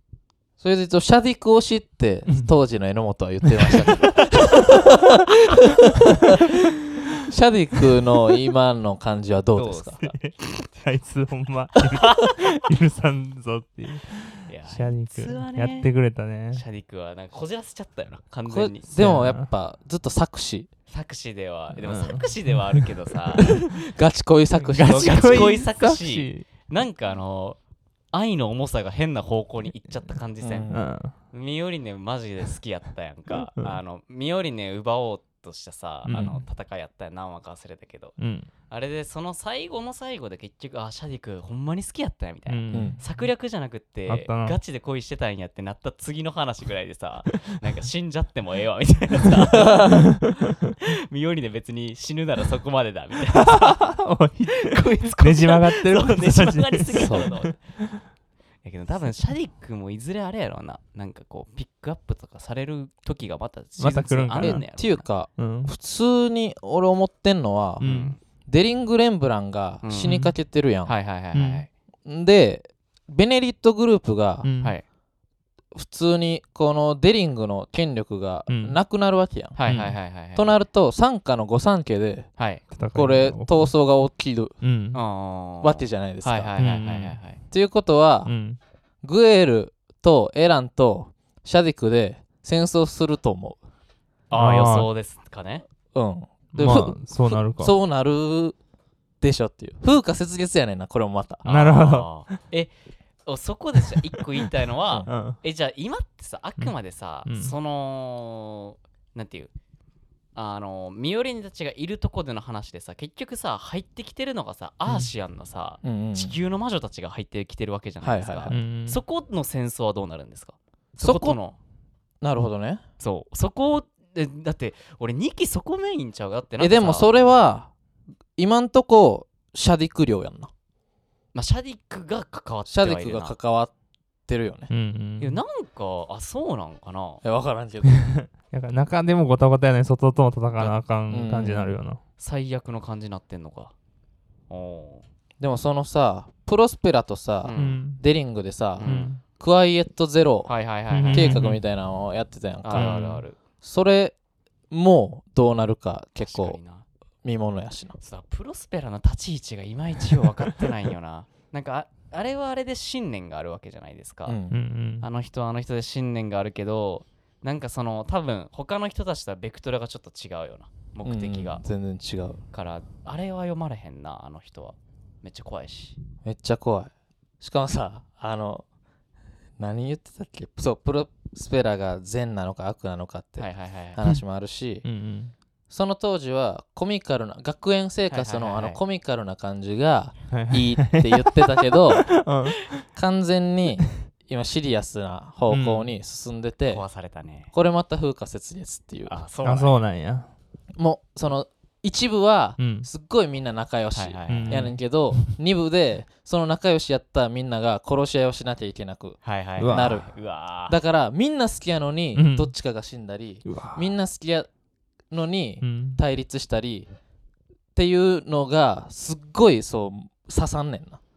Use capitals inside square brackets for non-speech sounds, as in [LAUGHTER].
それで言うとシャディク推しって当時の榎本は言ってましたけどシャディクの今の感じはどうですかどうあいつほんま許さんぞっていうういやシャデあいつはィクねやってくれたねシャディクはなんかこじらせちゃったよな完これ全にでもやっぱずっと作詞作詞ではでうもん作詞ではあるけど [LAUGHS] さガチ恋作詞ガチ恋作作詞なんかあの愛の重さが変な方向に行っちゃった感じせうんんうんミオリネマジで好きやったやんかうんあのミオリネ奪おうとしたさ、うんあの戦いやったやん何話か忘れたけどうんあれでその最後の最後で結局あシャディクほんまに好きやったやみたいな、ん策略じゃなくってあったなガチで恋してたんやってなった次の話ぐらいで [LAUGHS] さなんか死んじゃってもええわみたいなさミオリネ別に死ぬならそこまでだみたいなおい [LAUGHS] こいつねじ曲がってるそうねじ曲がりすぎるそうだろうなやけど多分シャディックもいずれあれやろうななんかこうピックアップとかされる時がまたシーズンまた来るんかな2あんねやろなっていうか [LAUGHS] うん普通に俺思ってんのは、ううんんデリング・レンブランがうん死にかけてるやん、はいはいはいはいでベネリットグループがうんはい普通にこのデリングの権力がうんなくなるわけやん、はいはいはいはいとなると傘下の御三家ではい戦いこれ闘争が起きるうんわわけじゃないですか、はいはいはいはいはいはういっていうことは、うんグエルとエランとシャディクで戦争すると思あああー予想ですかねううんでまあふそうなるかそうなるでしょっていう風化雪月やねんなこれもまたなるほどえおそこでじゃあ一個言いたいのは、 [LAUGHS] うんえじゃあ今ってさあくまでさ、うんそのなんていうあのミオリネたちがいるとこでの話でさ結局さ入ってきてるのがさアーシアンのさ、うんうん地球の魔女たちが入ってきてるわけじゃないですか、はいはういんそこの戦争はどうなるんですかそこことのなるほどねそうそこをえだって俺2期そこメインちゃうかってなんえかさでもそれは今んとこシャディク量やんなまあ、シャディックが関わってシャはデいるなィクが関わってるよねうんいうやんなんかあそうなんかなえ分からんけ [LAUGHS] どだから中でもごたごたやね外とも戦わなあかん感じになるよな最悪の感じになってんのかおーでもそのさプロスペラとさ、ううんんデリングでさ、うんクワイエットゼロはいはいはい、はうんい、計画みたいなのをやってたやんあか。るあるあるそれもどうなるか結確か構にな見ものやしな。さプロスペラの立ち位置がいまいちよう分かってないんよな [LAUGHS] なんかああれはあれで信念があるわけじゃないですか、うんうんうんあの人はあの人で信念があるけどなんかその多分他の人たちとはベクトルがちょっと違うよな目的がうん、全然違う。からあれは読まれへんなあの人はめっちゃ怖いしめっちゃ怖い。しかもさ、あの、何言ってたっけそう、プロスペラが善なのか悪なのかっはいてはいはいはい話もあるし、うんうんその当時はコミカルな、学園生活はいのはあいはいはいのコミカルな感じがはいはいいいって言ってたけど、 [LAUGHS] うん完全に今シリアスな方向に進んでて、壊されたねこれまた風化節裂っていう。あそうあだそうなんや。もう、その一部はうんすっごいみんな仲良し。はいはいはいやねんけど、2部でその仲良しやったみんなが殺し合いをしなきゃいけなくはいはいうわなるうわーだからみんな好きやのに、うんどっちかが死んだりうわみんな好きやのにうん対立したりっていうのがすっごいそう刺さんねんな